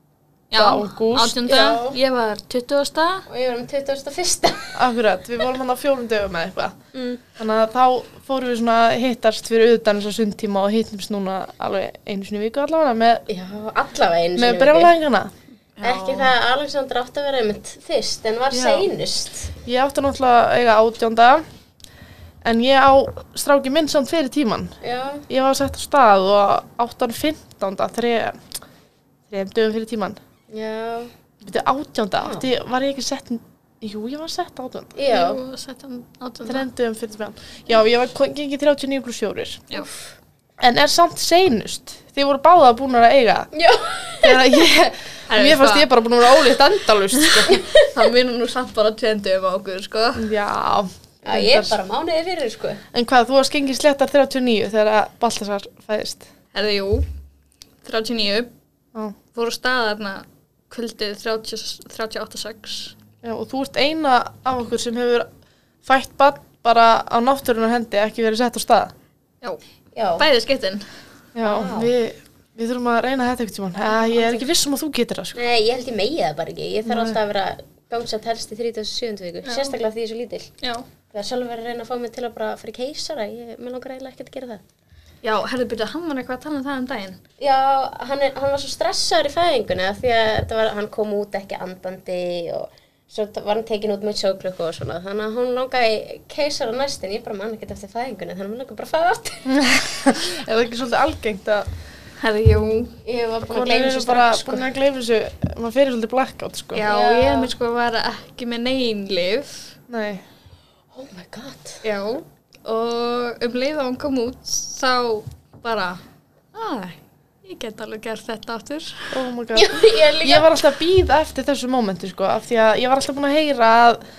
Já. Ágúst. Átjönda. Já. Ég var 20. Og ég var um 21. akkurat, við vorum hann á fjórum dögum eða eitthvað Mm. Þannig að þá fórum við svona að hittast fyrir utan þessa sundtíma og hittumst núna alveg einu sinni í viku allavega með, Já, allavega einu sinni í með viku. brjálæðingana. Ekki það að Alexander átti að vera einmitt þyrst en var Já. seinust. Ég átti náttúrulega að eiga átjónda en ég á stráki minn samt fyrir tíman. Já, Ég var sett á stað og áttan 15. þrejum dögum fyrir tíman. já, Þetta er átjónda, átti, var ég ekki sett, jú ég var sett átjónda. já. Jú, 17. Átjönda. Þrejum dögum fyrir tíman. Já, ég var ko- gengið 39 pluss sjórir. Já. En er samt seinust, þið voru báða búin að eiga. Já, Þegar að ég, Herra, mér fannst sko. ég bara búin að vera ólíkt endalust, sko. Það munum nú samt bara tjöndum á okkur, sko. Já. ég er reyndar. bara mánuði fyrir, sko. En hvað, þú varst gengið sléttar 39 þegar að Baltasar fæðist. Herði, jú. 39. Já. Fóru á stað þarna kvöldið 30 38.6. Já, og þú ert eina af okkur sem hefur fætt bann bara á náttúrunar hendi, ekki verið sett á stað. Já. Já, Bæði skiptin. Já, Vá. við, við þurfum að reyna þetta eitthvað tímann. Eh, Ég er ekki viss um að þú getur það, sko. nei, ég held ég megi það bara ekki. Ég þarf alltaf að vera gangsett helst í 37. viku, Já. sérstaklega af því ég er svo lítil. Já. Það er sjálfur verið að reyna að fá mig til að bara fyrir keisara, ég mér langar eiginlega ekkert að gera það. Já, herði, byrja, hann var eitthvað að tala um það um daginn. Já, hann, er, hann var svo stressaður í fæðingunni af því að þetta var, hann kom út ekki andandi og svo t- var hann tekin út með sjóklukku og svona. Þannig að hún langaði keisara næstin, ég bara man ekkert eftir fæðingunni, þannig að hún langaði bara að fæða aftur. Er það ekki svolítið algengt að Herði, jú. Ég var búin að konur gleyma eru þessu bara strax, sko. búin að gleyfa þessu, maður fyrir svolítið blackout, sko. Já, Já. ég er mér sko var ekki með neynlif. Nei. Oh my god. Já. Og um leið að hún kom út, þá bara, að, ég get alveg gert þetta aftur. Oh my god. ég er Ég var alltaf að býða eftir þessu mómenti sko, af því að ég var alltaf búin að heyra að